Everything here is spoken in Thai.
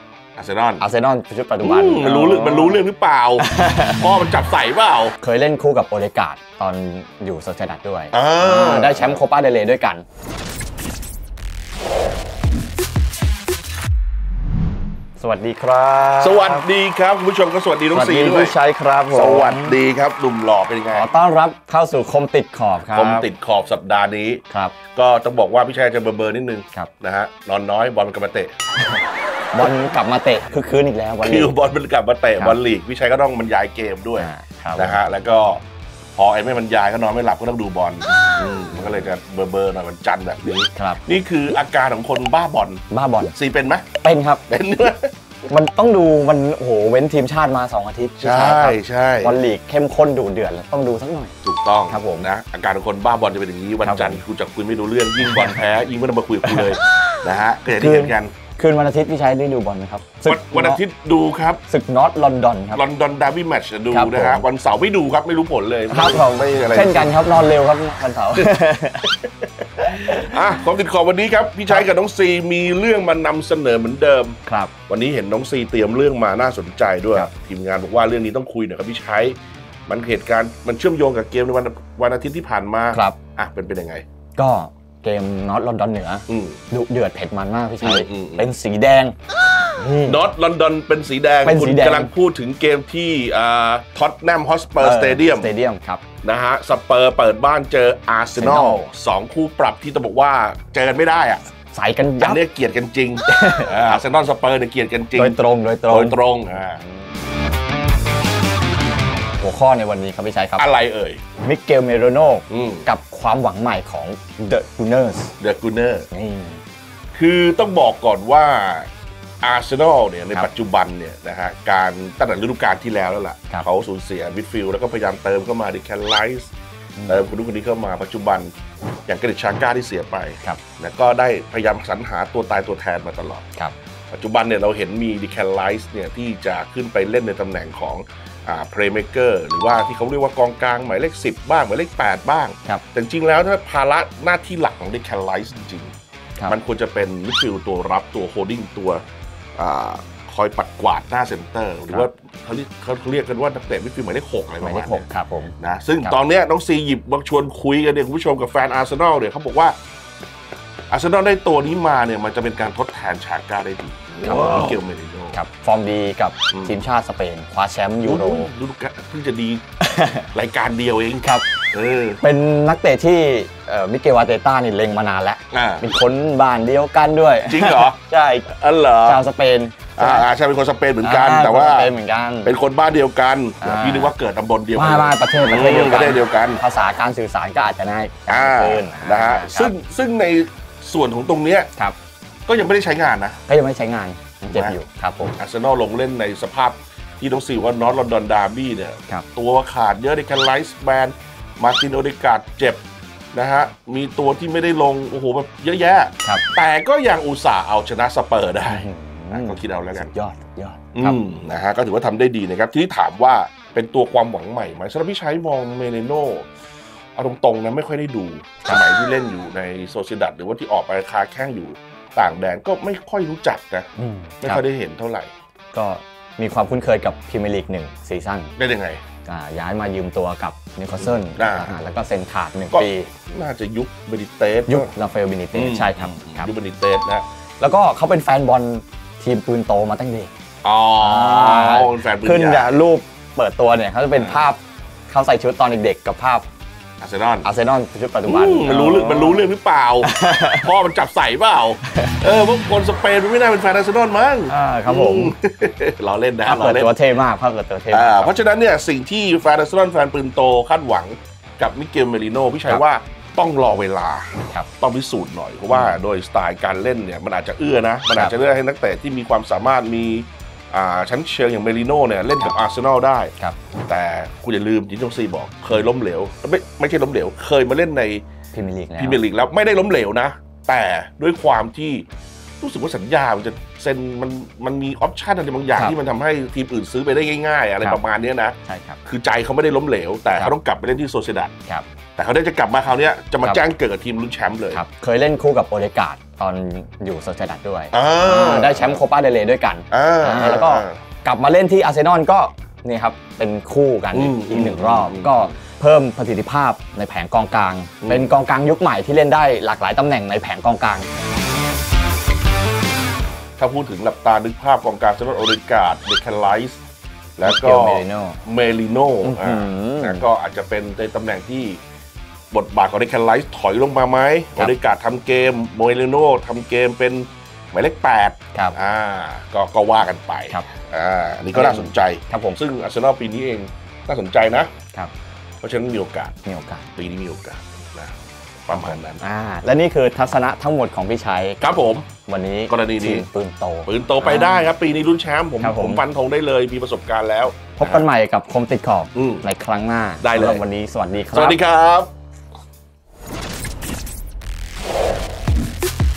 อาร์เซนอลอาร์เซนอลชุดปัจจุบัน มันรู้เรื่องมันรู้เรื่องหรือเปล่า พ่อมันจับใส่เปล่า เคยเล่นคู่กับโอเดการ์ดตอนอยู่โซเชียดัดด้วยอ่าอ่าได้แชมป์โคปาเดเลด้วยกัน สวัสดีครับ สวัสดีครับคุณผู้ชมก็สวัสดีน้สองวัสซีดีด้วยผู้ใช้ครับผมสวัสดีครับหนุ่มหล่อเป็นยังไงขอต้อนรับเข้าสู่คมติดขอบครับผมติดขอบสัปดาห์นี้ครับ ก็ต้องบอกว่าพี่ชายจะเบอร์เบอร์นิดนึงครับนะฮะนอนน้อยบอลมันกลับมาเตะบอลกลับมาเตะคือคืนอีกแล้ววันคืนี้อบอลมันกลับมาเตะครับบอลลีกพี่ชายก็ต้องบรรยายเกมด้วยอ่าครับนะฮะแล้วก็พ อไอ้ไม่บรรยายก็นอนไม่หลับก็ต้องดูบอลอืมมันก็เลยจะเบอร์เบอร์หน่อยมันจันทร์แบบนี้ ครับ นี่คืออาการของคนบ้าบอลบ้าบอลซีเป็นไหมเป็นครับ เป็นด้วยมันต้องดูมันโอ้โหเว้นทีมชาติมา 2 อาทิตย์พี่ใช่ชายครับใช่บอลลีกเข้มข้นดุเดือดแล้วต้องดูสักหน่อย ถูกต้องครับผมนะ อาการของคนบ้าบอลจะเป็นอย่างนี้วันครับจันทร์ผมกูจะคุยไม่รู้เรื่องยิ่งบอลแพ้ยิ่งไม่ต้องมาคุยกับกูเลยนะฮะก็อย่างที่คือเห็นกัน คืนวันอาทิตย์พี่ชายได้ดูบอลไหมครับศึวันกวันอาทิตย์ดูครับศึกนอตลอนดอนครับ ลอนดอนดาร์บี้แมตช์ดูครับนะฮะผม วันเสาร์ไม่ดูครับไม่รู้ผลเลยครับผมไม่อะไรเช่นกันครับนอนเร็วครับวันเสาร์ อะความติดขอบวันนี้ครับพี่ชัยกับน้องซีมีเรื่องมานำเสนอเหมือนเดิม ครับ วันนี้เห็นน้องซีเตรียมเรื่องมาน่าสนใจด้วย ครับ ทีมงานบอกว่าเรื่องนี้ต้องคุยหน่อยครับพี่ชัยมันเหตุการณ์มันเชื่อมโยงกับเกมในวันวันอาทิตย์ที่ผ่านมาครับ อะเป็นเป็นยังไง ก็ เกมนอตลอนดอนเหนืออืมดุเดือดเผ็ดมันมากพี่ชายอืมอืมอืมเป็นสีแดงนี่นอตลอนดอนเป็นสีแดงเป็นคุณสีแดงกำลังพูดถึงเกมที่ท็อตแนมฮอสเปอร์สเตเดียมสเตเดียมครับนะฮะสเปอร์เปิดบ้านเจออาร์เซนอล Arsenal สองคู่ปรับที่ต้องบอกว่าเจอกันไม่ได้อะใส่กันอัยันบเนี้ยเกลียดกันจริงอาร์เซนอลสเปอร์เนี่ยเกลียดกันจริงโดยตรงโดยตรโดงยตรงอ่า หัวข้อในวันนี้ครับพี่ชายครับ อะไรเอ่ย มิเกลเมโรโนอืมกับความหวังใหม่ของ The Gunners เดอะกูเนอร์นี่คือต้องบอกก่อนว่าอาร์เซนอลเนี่ยในครับปัจจุบันเนี่ยนะฮะการตั้งแต่ฤดูกาลที่แล้วแล้วล่ะครับเขาสูญเสียมิดฟิลด์แล้วก็พยายามเติมเข้ามาดิแคนไลส์เติมคนนู้นคนนี้เข้ามาปัจจุบันอย่างกระดิชชาก้าที่เสียไปครับแล้วก็ได้พยายามสรรหาตัวตายตัวแทนมาตลอดครับปัจจุบันเนี่ยเราเห็นมีดิแคนไลส์เนี่ยที่จะขึ้นไปเล่นในตำแหน่งของอ่า เพลย์เมเกอร์หรือว่าที่เขาเรียกว่ากองกลางหมายเลข 10 บ้างหมายเลข 8 บ้างครับแต่จริงๆแล้วถ้าภาระหน้าที่หลักของดิแคนไลส์จริงครับๆมันควรจะเป็นมิดฟิลด์ตัวรับตัวโฮดดิ้งตัวอาคอยปัดกวาดหน้าเซนเตอร์ หรือว่าเขาเรียกเขาเรียกกันว่านักเตะมิดฟิลด์หมายเลขหกอะไรหปมายระเลมาณขหเนี้กยครับผมนะซึ่งครับตอนเนี้ยน้องซีหยิบมาชวนคุยกันเนี่ยคุณผู้ชมกับแฟนอาร์เซนอลเนี่ยเขาบอกว่าอาร์เซนอลได้ตัวนี้มาเนี่ยมันจะเป็นการทดแทนชาก้าได้ดีครับมิเกลเมริโน ครับฟอร์มดีกับอืมทีมชาติสเปนคว้าแชมป์ยูโรฤดูกาลเพิ่งจะดี รายการเดียวเองครับเออเป็นนักเตะที่เอ่อมิเกลวาเตต้านี่เล็งมานานแล้วอ่าเป็นคนบ้านเดียวกันด้วย จริงเหรอ ใช่อ๋อเหรอชาวสเปนอ่าอ่าใช่เป็นคนสเปนเหมือนกันอ่แต่ว่าคนสเปนเหมือนกันเป็นคนบ้านเดียวกันอ่าพี่นึกว่าเกิดตำบลเดียวกัมามาประเทศประเทศเดียวปกัระเทศเดียวกัน ภาษาการสื่อสารก็อาจจะง่ายอ่าขึ้นนะฮะครับซึ่งซึ่งในส่วนของตรงเนี้ยครับก็ยังไม่ได้ใช้งานนะก็ยังไม่ใช้งานยัง เจ็บอยู่ครับผมอาร์เซนอลลงเล่นในสภาพที่ต้องสื่อว่านอตลอนดอนดาร์บี้เนี่ยครับตัวขาดเยอะในการไลส์แบนมาร์ตินโอเดกาดเจ็บนะฮะ มีตัวที่ไม่ได้ลง โอ้โหแบบเยอะแยะครับแต่ก็ยังอุตส่าห์เอาชนะสเปอร์ได้อืนะมก็คิดเอาแล้วกันสุดยอดสุดยอดอืครับมนะฮะ ก็ถือว่าทำได้ดีนะครับ ทีนี้ถามว่าเป็นตัวความหวังใหม่ไหมสำหรับพี่ใช้มองเมเนโนเอาตรงๆนะไม่ค่อยได้ดู สมัยที่เล่นอยู่ในโซเชียดัตหรือว่าที่ออกไปค้าแข้งอยู่ ต่างแดนก็ไม่ค่อยรู้จักนะ อืมไม่ครับค่อยได้เห็นเท่าไหร่ ก็มีความคุ้นเคยกับพรีเมียร์ลีกหนึ่งซีซั่นได้ยังไง อ่าย้ายมายืมตัวกับนิวคาสเซิลอ่า อ่าแล้วก็เซ็นขาดหนึ่งก็ปี น่าจะยุคเบนิเตสยุคลาเฟลบินิเตอืสมใช่ครับครับ ยุคเบนิเตสนะแล้วก็เขาเป็นแฟนบอลทีมปืนโตมาตั้งเด็ก อ๋ออ่าเป็นแฟนปืนขึ้นใหญ่จากรูปเปิดตัวเนี่ยเขาจะเป็นภาพเขาใส่ชุดตอนเด็กๆกับภาพ อาร์เซนอลอาร์เซนอลชุดปัจจุบันอืมมันรู้เรื่องมันรู้เรื่องหรือเปล่า พ่อมันจับใส่เปล่า เออพวกคนสเปนมันไม่น่าเป็นแฟนอาร์เซนอลมั้งอ่าครับผมอืเราเล่นนะภาพเราเปิดเล่นตัวเท่มากภาพเปิดตัวเท่อ่ามากเพราะฉะนั้นเนี่ยสิ่งที่แฟนอาร์เซนอลแฟนปืนโตคาดหวังกับมิเกลเมริโนพี่ชัยครับว่าต้องรอเวลาครับต้องพิสูจน์หน่อยเพราะว่าโดยสไตล์การเล่นเนี่ยมันอาจจะเอื้อนะ มันอาจจะเลือกให้นักเตะที่มีความสามารถมีอ่า ชั้นเชิงอย่างเมริโน่เนี่ยเล่นกับอาร์เซนอลได้ครับแต่คุณอย่าลืมที่จงซีบอกเคยล้มเหลว ไม่ไม่ใช่ล้มเหลว เคยมาเล่นในพรีเมียร์ลีกแล้วพรีเมียร์ลีกแล้วไม่ได้ล้มเหลวนะ แต่ด้วยความที่รู้สึกว่าสัญญา มันจะเซ็นมันมันมีออปชันอะไรบางอย่างครับที่มันทำให้ทีมอื่นซื้อไปได้ง่าย ๆ อะไรครับประมาณเนี้ยนะ ใช่ครับ คือใจเขาไม่ได้ล้มเหลว แต่ครับเขาต้องกลับไปเล่นที่โซเซดัดครับ แต่เขาได้จะกลับมาคราวเนี้ยจะมาครับแจ้งเกิดกับทีมลุ้นแชมป์เลยครับเคยเล่นคู่กับโอเดกาดตอนอยู่โซเชียดัดด้วยอ่าอ่าได้แชมป์โคปาเดเลด้วยกันอ่าอ่าแล้วก็กลับมาเล่นที่อาร์เซนอลก็นี่ครับเป็นคู่กันอืมอีกหนึ่งอืมรอบอืมก็เพิ่มประสิทธิภาพในแผงกองกลางอืมเป็นกองกลางยุคใหม่ที่เล่นได้หลากหลายตำแหน่งในแผงกองกลาง ถ้าพูดถึงหลับตานึกภาพกองกลางเซนต์โอเดกาดเดคไลส์แล้วก็ Miguel Merino เมลิโนอื้อหือแล้วก็อาจจะเป็นในตำแหน่งที่ บทบาทของเดคไลส์ถอยลงมาไหมคโอรับเดกาดทำเกมเมลิโนทำเกมเป็นหมายเลขแปดครับอ่าก็ก็ว่ากันไปครับอ่าอันนี้ก็น่าสนใจครับผมซึ่งอาร์เซนอลปีนี้เองน่าสนใจนะครับเพราะฉะนั้นมีโอกาสมีโอกาสปีนี้มีโอกาสนะประมาณนั้นอ่าและนี่คือทัศนะทั้งหมดของพี่ชัยครับผม วันนี้กรณีนี้ทีมปืนโตปืนโตไปได้ครับ ปีนี้รุ่นแชมป์ผมครับผมผมฟันธงได้เลยมีประสบการณ์แล้ว พบกันใหม่กับคมติดขอบอืมในครั้งหน้าได้เลยสำหรับวันนี้สวัสดีครับ สวัสดีครับ